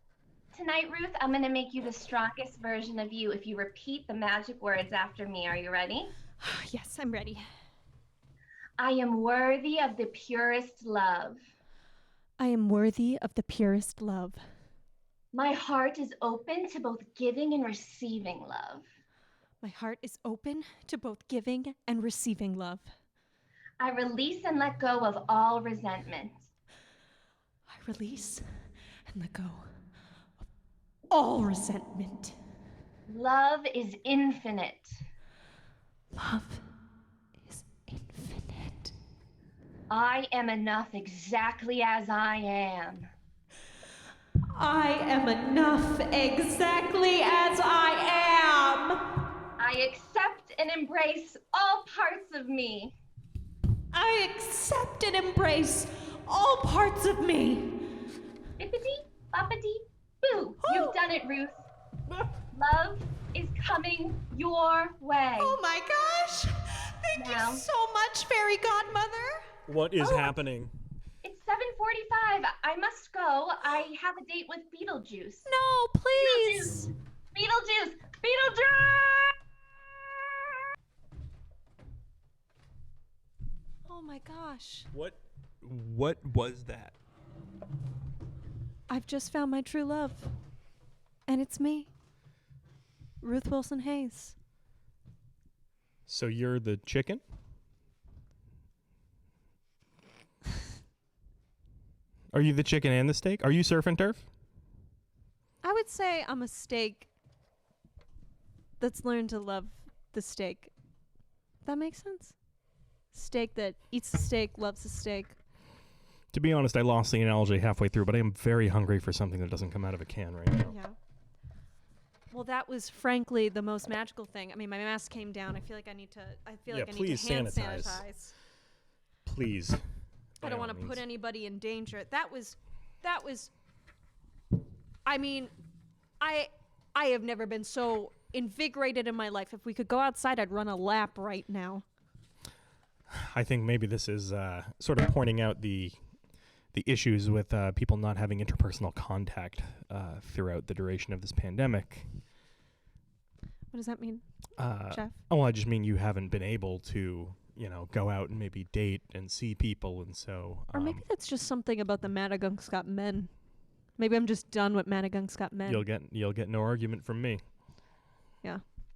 Tonight, Ruth, I'm going to make you the strongest version of you if you repeat the magic words after me. Are you ready? yes, I'm ready. I am worthy of the purest love. I am worthy of the purest love. My heart is open to both giving and receiving love. My heart is open to both giving and receiving love. I release and let go of all resentment. I release and let go of all resentment. Love is infinite. Love is infinite. I am enough exactly as I am. I am enough exactly as I am. I accept and embrace all parts of me. I accept and embrace all parts of me. Bippity, boppity, boo. You've done it, Ruth. Love is coming your way. Oh my gosh! Thank Wow. you so much, Fairy Godmother. What is Oh. happening? It's 7:45. I must go. I have a date with Beetlejuice. No, please. Beetlejuice! Beetlejuice! Oh my gosh. What what was that? I've just found my true love. And it's me, Ruth Wilson Hayes. So you're the chicken? Are you the chicken and the steak? Are you surf and turf? I would say I'm a steak that's learned to love the steak. That makes sense? Steak that eats the steak, loves the steak. To be honest, I lost the analogy halfway through, but I am very hungry for something that doesn't come out of a can right now. Yeah. Well, that was frankly the most magical thing. I mean, my mask came down. I feel like I need to. I feel Yeah, like I need please to hand sanitize. sanitize. Please. I don't want to put anybody in danger. That was, that was. I mean, I, I have never been so invigorated in my life. If we could go outside, I'd run a lap right now. I think maybe this is uh, sort of pointing out the the issues with uh, people not having interpersonal contact uh, throughout the duration of this pandemic. What does that mean, Uh, Jeff? Oh, I just mean you haven't been able to, you know, go out and maybe date and see people, and so. Or um, maybe that's just something about the Madagungscut men. Maybe I'm just done with Madagungscut men. you'll get you'll get no argument from me.